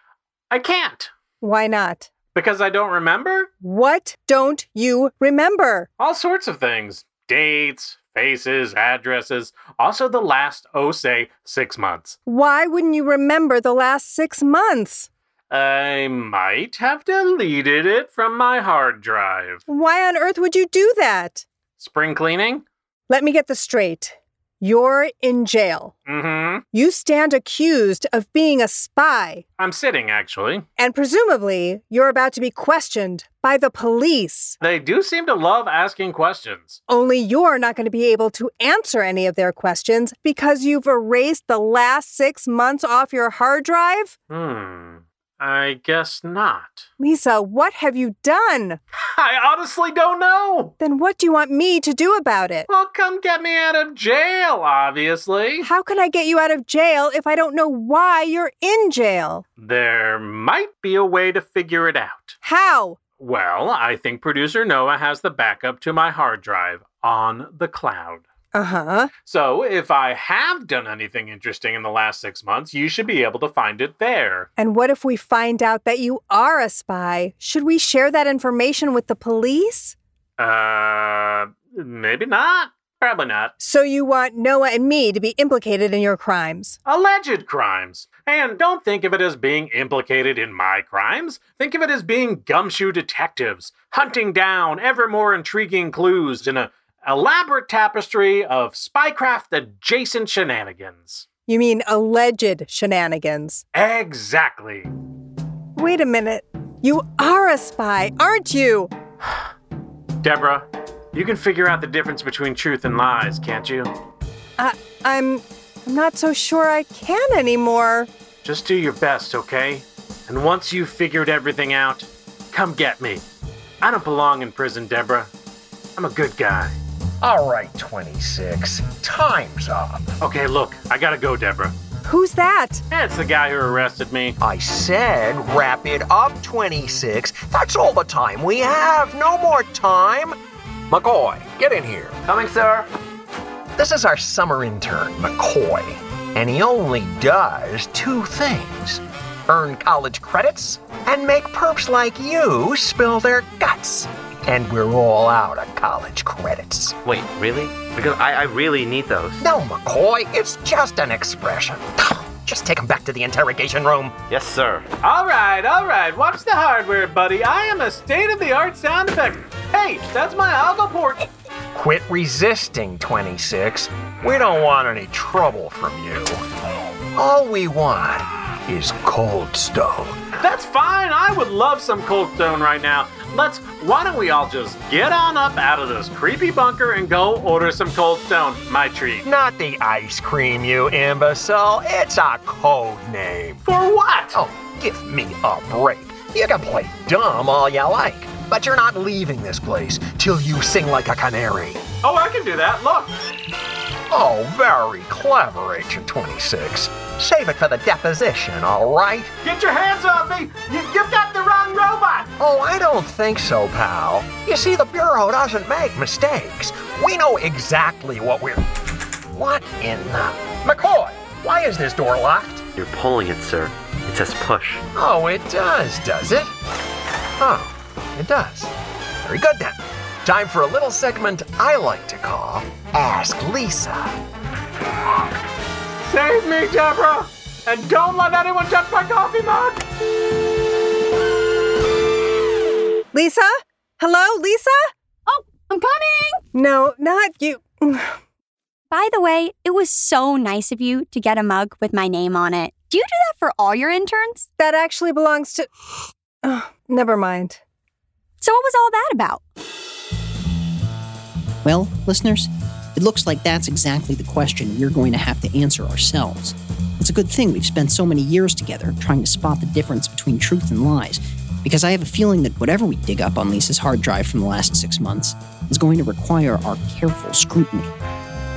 I can't Why not? because I don't remember What don't you remember? all sorts of things dates, faces, addresses, also the last, oh, say, six months. Why wouldn't you remember the last six months? I might have deleted it from my hard drive. Why on earth would you do that? Spring cleaning? Let me get this straight. You're in jail. Mm hmm. You stand accused of being a spy, I'm sitting, actually. and presumably, you're about to be questioned by the police. They do seem to love asking questions. Only you're not going to be able to answer any of their questions because you've erased the last six months off your hard drive? Hmm. I guess not. Lisa, what have you done? I honestly don't know. Then what do you want me to do about it? Well, come get me out of jail, obviously. How can I get you out of jail if I don't know why you're in jail? There might be a way to figure it out. How? Well, I think producer Noah has the backup to my hard drive on the cloud. Uh huh. So, if I have done anything interesting in the last six months, you should be able to find it there. And what if we find out that you are a spy? Should we share that information with the police? Uh, maybe not. Probably not. So you want Noah and me to be implicated in your crimes? Alleged crimes. And don't think of it as being implicated in my crimes. Think of it as being gumshoe detectives, hunting down ever more intriguing clues in a elaborate tapestry of spycraft adjacent shenanigans. You mean alleged shenanigans? Exactly. Wait a minute. You are a spy, aren't you? Deborah, you can figure out the difference between truth and lies, can't you? I, I'm I'm not so sure I can anymore. Just do your best, okay? And once you've figured everything out, come get me. I don't belong in prison, Deborah. I'm a good guy. All right, 26. Time's up. Okay, look, I gotta go, Deborah. Who's that? That's the guy who arrested me. I said wrap it up, 26. That's all the time we have. No more time. McCoy, get in here. Coming, sir. This is our summer intern, McCoy, and he only does two things earn college credits and make perps like you spill their guts. and we're all out of college credits. Wait, really? Because I, I really need those. No, McCoy, it's just an expression. Just take him back to the interrogation room. Yes, sir. All right, all right. Watch the hardware, buddy. I am a state of the art sound effect. Hey, that's my algal port. Quit resisting, 26. We don't want any trouble from you. All we want is cold stone. That's fine. I would love some cold stone right now. Let's. Why don't we all just get on up out of this creepy bunker and go order some cold stone? My treat. Not the ice cream, you imbecile. It's a code name. For what? Oh, give me a break. You can play dumb all you like, but you're not leaving this place till you sing like a canary. Oh, I can do that. Look. Oh, very clever, Agent 26. Save it for the deposition, all right? Get your hands off me! You, you've got the wrong robot! Oh, I don't think so, pal. You see, the Bureau doesn't make mistakes. We know exactly what we're. What in the. McCoy, why is this door locked? You're pulling it, sir. It says push. Oh, it does, does it? Oh, it does. Very good then. Time for a little segment I like to call Ask Lisa. Save me, Deborah! And don't let anyone touch my coffee mug! Lisa? Hello, Lisa? Oh, I'm coming! No, not you. By the way, it was so nice of you to get a mug with my name on it. Do you do that for all your interns? That actually belongs to. Oh, never mind. So, what was all that about? Well, listeners, it looks like that's exactly the question we're going to have to answer ourselves. It's a good thing we've spent so many years together trying to spot the difference between truth and lies, because I have a feeling that whatever we dig up on Lisa's hard drive from the last six months is going to require our careful scrutiny.